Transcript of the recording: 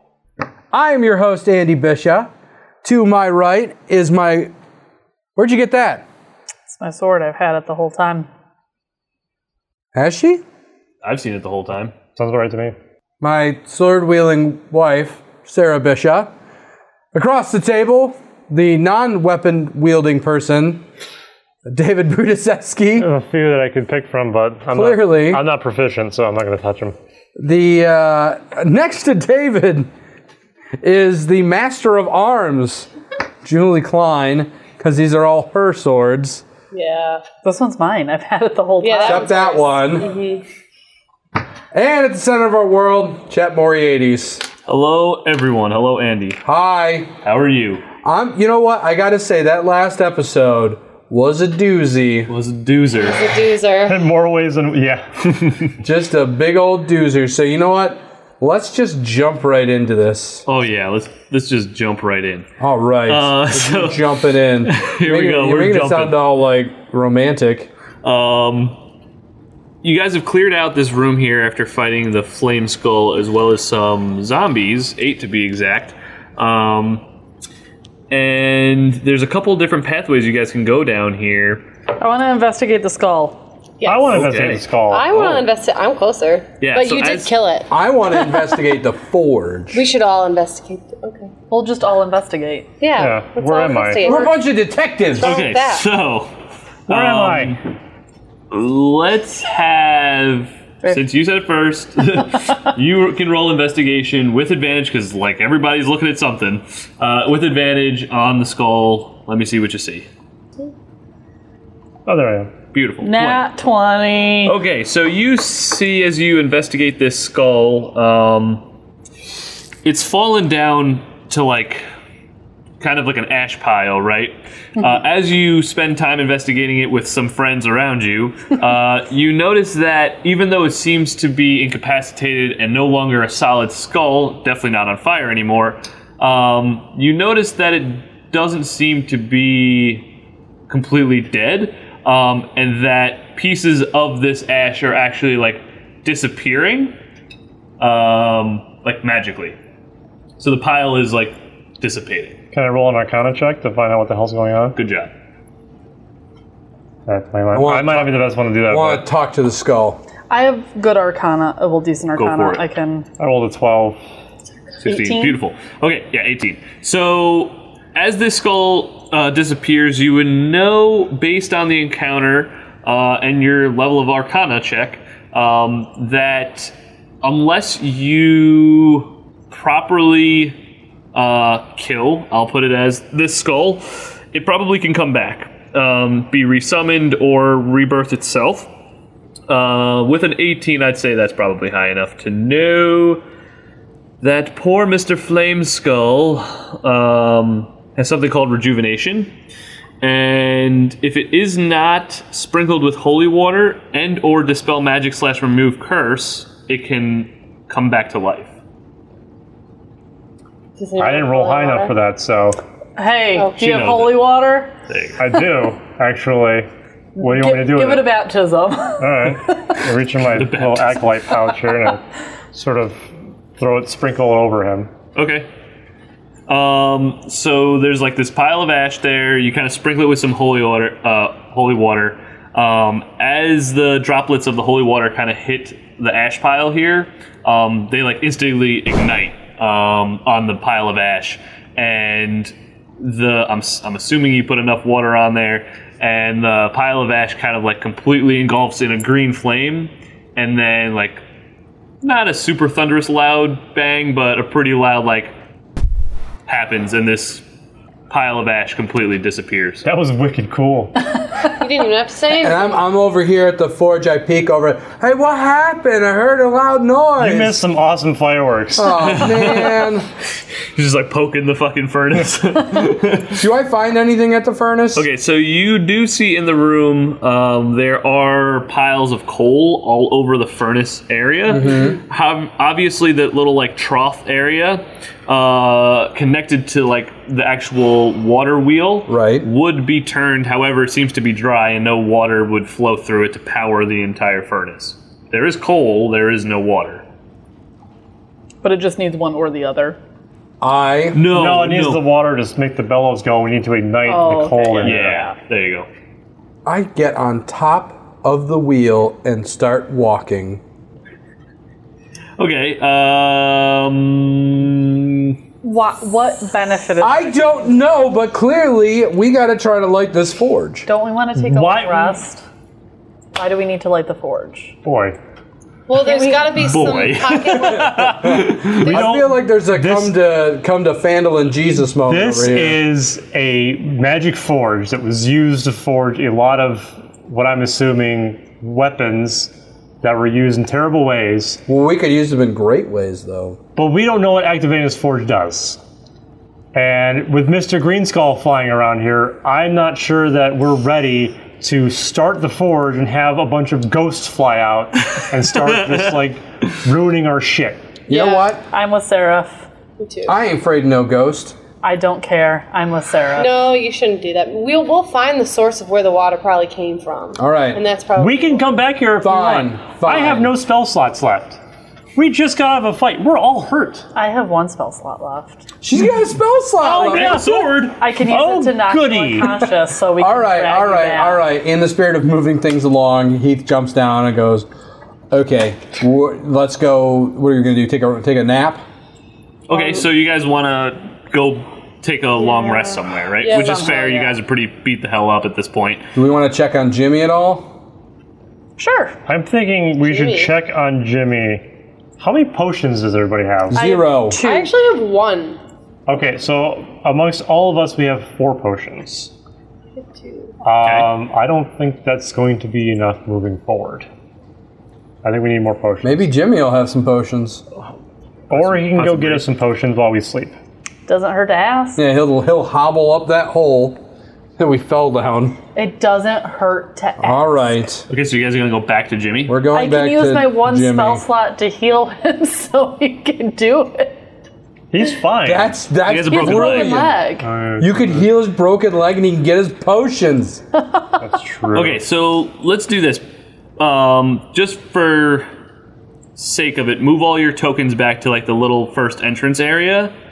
I am your host, Andy Bisha. To my right is my. Where'd you get that? It's my sword. I've had it the whole time. Has she? I've seen it the whole time. Sounds about right to me. My sword wielding wife, Sarah Bisha. Across the table, the non weapon wielding person, David Budaseski. There's a few that I could pick from, but I'm Clearly. not, I'm not proficient, so I'm not going to touch them. The uh, next to David is the Master of Arms, Julie Klein, because these are all her swords. Yeah. This one's mine. I've had it the whole Yeah, time. that Except that one. And at the center of our world, Chet Moriarty's. Hello, everyone. Hello, Andy. Hi, How are you? I'm. You know what? I gotta say that last episode was a doozy. Was a doozer. The doozer. In more ways than yeah. Just a big old doozer. So you know what? Let's just jump right into this. Oh yeah, let's let's just jump right in. All right, Uh, Let's so- keep jumping in. Here we go. You're We're making it sound jumping. all like romantic. Um, you guys have cleared out this room here after fighting the flame skull as well as some zombies, eight to be exact. Um, and there's a couple different pathways you guys can go down here. I want to investigate the skull. I want to Okay. investigate this call. I want to investigate. I'm closer. Yeah, But so you did as- kill it. I want to investigate the forge. We should all investigate. Okay. We'll just all investigate. Yeah. Yeah, let's where all am I? investigate. We're a bunch of detectives. What's wrong Okay, with that? so Where am um, I? Let's have. Since you said it first, you can roll investigation with advantage because, like, everybody's looking at something. Uh, with advantage on the skull. Let me see what you see. Oh, there I am. Beautiful. Nat 20. One. Okay, so you see as you investigate this skull, um, it's fallen down to like kind of like an ash pile, right? Uh, as you spend time investigating it with some friends around you, uh, you notice that even though it seems to be incapacitated and no longer a solid skull, definitely not on fire anymore, um, you notice that it doesn't seem to be completely dead, um, and that pieces of this ash are actually like disappearing, um, like magically. So the pile is like dissipating. Can I roll an Arcana check to find out what the hell's going on? Good job. I, I might, want- I might not be the best one to do I that. want to talk to the skull. I have good arcana. Oh, well, decent arcana. for it. I can. but I rolled a twelve. 16. 18? Beautiful. Okay, yeah, 18. So as this skull uh, disappears, you would know based on the encounter uh, and your level of arcana check um, that unless you properly uh, kill, I'll put it as this skull, it probably can come back, um, be resummoned, or rebirth itself. Uh, with an 18, I'd say that's probably high enough to know that poor Mr. Flameskull um, has something called rejuvenation. And if it is not sprinkled with holy water and or dispel magic slash remove curse, it can come back to life. Does anyone I didn't roll have high enough for that, so Hey, Oh, do she you have knows holy water? I do actually. What do you want me to do Give it with a baptism. All right. I reach in my little acolyte pouch here and I sort of throw it, sprinkle it over him. Okay. Um, so there's like this pile of ash there. You kind of sprinkle it with some holy water. Uh, holy water. Um, as the droplets of the holy water kind of hit the ash pile here, um, they like instantly ignite um, on the pile of ash, and the I'm, s- I'm assuming you put enough water on there, and the pile of ash kind of like completely engulfs in a green flame, and then like not a super thunderous loud bang, but a pretty loud like happens, and this pile of ash completely disappears. That was wicked cool. You didn't even have to say And anything. I'm, I'm over here at the forge. I peek over. Hey, what happened? I heard a loud noise. You missed some awesome fireworks. Oh man! He's just like poking the fucking furnace. Do I find anything at the furnace? okay, so you do see in the room um, there are piles of coal all over the furnace area. Hob- obviously, that little like trough area uh, connected to like the actual water wheel Right. would be turned. However, it seems to be dry, and no water would flow through it to power the entire furnace. There is coal. There is no water. But it just needs one or the other. I No, Oh, No, it needs the water to make the bellows go. We need to ignite Oh, the coal okay, in there. Yeah, there you go. I get on top of the wheel and start walking. Okay. Um, What what benefited? I don't know, but clearly we got to try to light this forge. Don't we want to take a Why- long rest? Why do we need to light the forge? Boy, Well, there's got to be Boy. some pocket. we I feel like there's a this- come to come to Fandolin Jesus moment This over here. is a magic forge that was used to forge a lot of what I'm assuming weapons that were used in terrible ways. well, we could use them in great ways, though. But we don't know what activating this forge does. And with Mr. Greenskull flying around here, I'm not sure that we're ready to start the forge and have a bunch of ghosts fly out and start just like ruining our shit. You know Yeah. what? I'm with Seraph. too. I ain't afraid of no ghost. I don't care. I'm with Seraph. No, you shouldn't do that. We'll we'll find the source of where the water probably came from. All right. And that's probably We can come back here if Fine, we want. fine. I have no spell slots left. We just got out of a fight. We're all hurt. I have one spell slot left. She's got a spell slot. Oh, on her. yeah. sword. I can use Oh, it to knock goody. you unconscious, so we. All can right, drag all you right, back. all right. In the spirit of moving things along, Heath jumps down and goes, "Okay, wh- let's go. What are you gonna do? Take a take a nap? Okay, so you guys want to go take a long rest somewhere, right? Yeah, Which is somehow, fair. You yeah. guys are pretty beat the hell up at this point. Do we want to check on Jimmy at all? Sure. I'm thinking we Jimmy. should check on Jimmy. How many potions does everybody have? Zero. Two. I actually have one. Okay, so amongst all of us, we have four potions. Two. Um, I don't think that's going to be enough moving forward. I think we need more potions. Maybe Jimmy will have some potions. Or he can go Possibly. get us some potions while we sleep. Doesn't hurt to ask. Yeah, he'll he'll hobble up that hole that we fell down. It doesn't hurt to ask. All right, Okay, so you guys are gonna go back to Jimmy. we're going I back can use to my one Jimmy. spell slot to heal him, so he can do it. He's fine. That's that's He has a His broken broken leg. leg. Uh, You could heal his broken leg and he can get his potions. that's true. Okay, so let's do this. Um, just for sake of it, move all your tokens back to like the little first entrance area,